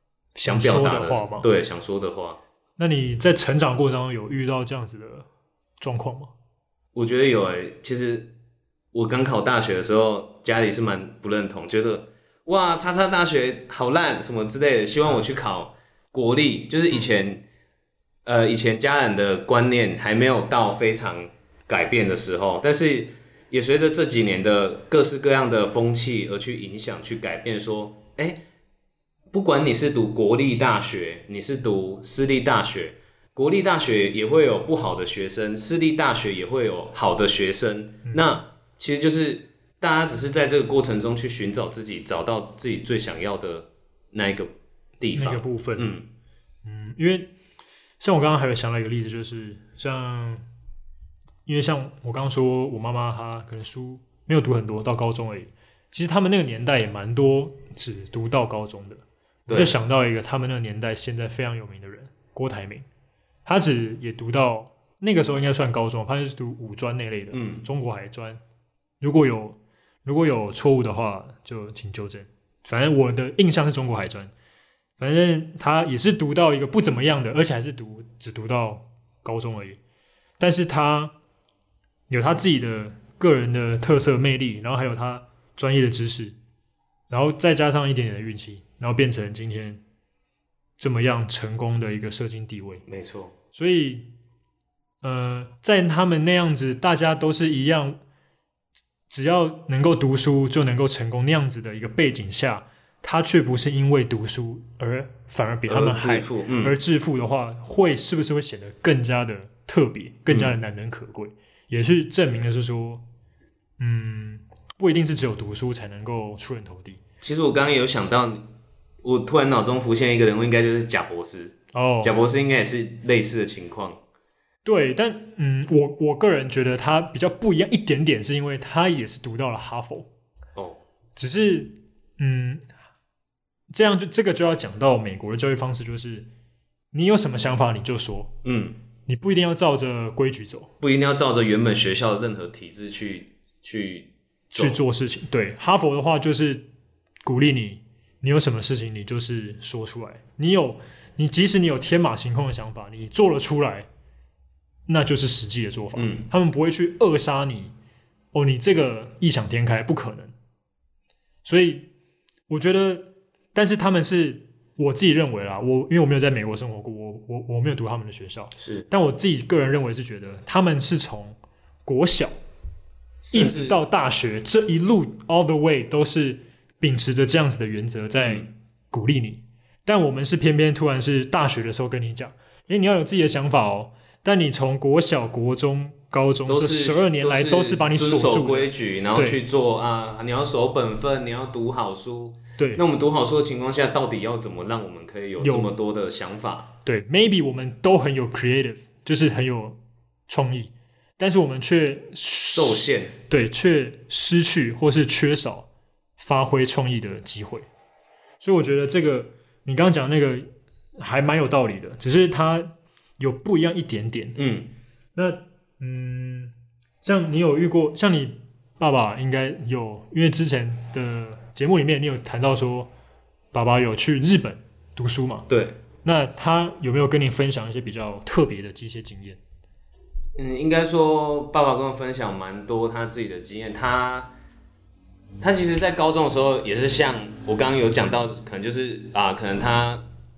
想表说达的话吧。对，想说的话。那你在成长过程中有遇到这样子的状况吗？我觉得有诶、其实我刚考大学的时候，家里是蛮不认同，觉得哇，叉叉大学好烂什么之类的，希望我去考嗯国立。就是以前，呃，以前家人的观念还没有到非常改变的时候，但是也随着这几年的各式各样的风气而去影响、去改变，说，哎、不管你是读国立大学，你是读私立大学，国立大学也会有不好的学生，私立大学也会有好的学生。嗯那其实就是大家只是在这个过程中去寻找自己，找到自己最想要的那一个地那个方。部分，嗯，嗯，因为像我刚刚还有想到一个例子，就是像，因为像我刚刚说，我妈妈她可能书没有读很多，到高中而已。其实他们那个年代也蛮多只读到高中的。我对就想到一个他们那个年代现在非常有名的人，郭台铭，他只也读到那个时候应该算高中，他就是读五专那类的，嗯中国海专。如果有如果有错误的话，就请纠正。反正我的印象是中国海专，反正他也是读到一个不怎么样的，而且还是读只读到高中而已。但是他有他自己的个人的特色魅力，然后还有他专业的知识，然后再加上一点点的运气，然后变成今天这么样成功的一个社经地位。没错。所以，呃，在他们那样子，大家都是一样，只要能够读书就能够成功那样子的一个背景下，他却不是因为读书而反而比他们而还致富，嗯，而致富的话，会是不是会显得更加的特别，更嗯加的难能可贵？也是证明了是说，嗯，不一定是只有读书才能够出人头地其实我刚刚有想到，我突然脑中浮现一个人物，应该就是贾博士。哦。贾博士应该也是类似的情况。对，但嗯，我我个人觉得他比较不一样一点点，是因为他也是读到了哈佛，哦，只是嗯，这样就这个就要讲到美国的教育方式，就是你有什么想法你就说，嗯，你不一定要照着规矩走。不一定要照着原本学校的任何体制去去去走做事情。对，哈佛的话就是鼓励你，你有什么事情你就是说出来，你有你即使你有天马行空的想法，你做了出来，那就是实际的做法。嗯，他们不会去扼杀你，哦，你这个异想天开不可能。所以我觉得，但是他们是我自己认为啦，我因为我没有在美国生活过，我我我没有读他们的学校，是，但我自己个人认为是觉得他们是从国小一甚直至到大学这一路 all the way 都是秉持着这样子的原则在嗯鼓励你，但我们是偏偏突然是大学的时候跟你讲，诶，你要有自己的想法哦。但你从国小、国中、高中都这是十二年来都都是把你遵锁守住的，规矩，然后对去做啊，你要守本分，你要读好书。对那我们读好书的情况下，到底要怎么让我们可以有有这么多的想法？对，maybe 我们都很有 creative，就是很有创意，但是我们却受受限，对，却失去或是缺少发挥创意的机会。所以我觉得这个你刚刚讲那个还蛮有道理的，只是它有不一样一点点。嗯，那嗯，像你有遇过，像你爸爸应该有，因为之前的节目里面你有谈到说，爸爸有去日本读书嘛？对，那他有没有跟你分享一些比较特别的一些经验？嗯，应该说爸爸跟我分享蛮多他自己的经验，他。他其实，在高中的时候也是像我刚刚有讲到，可能就是啊，可能他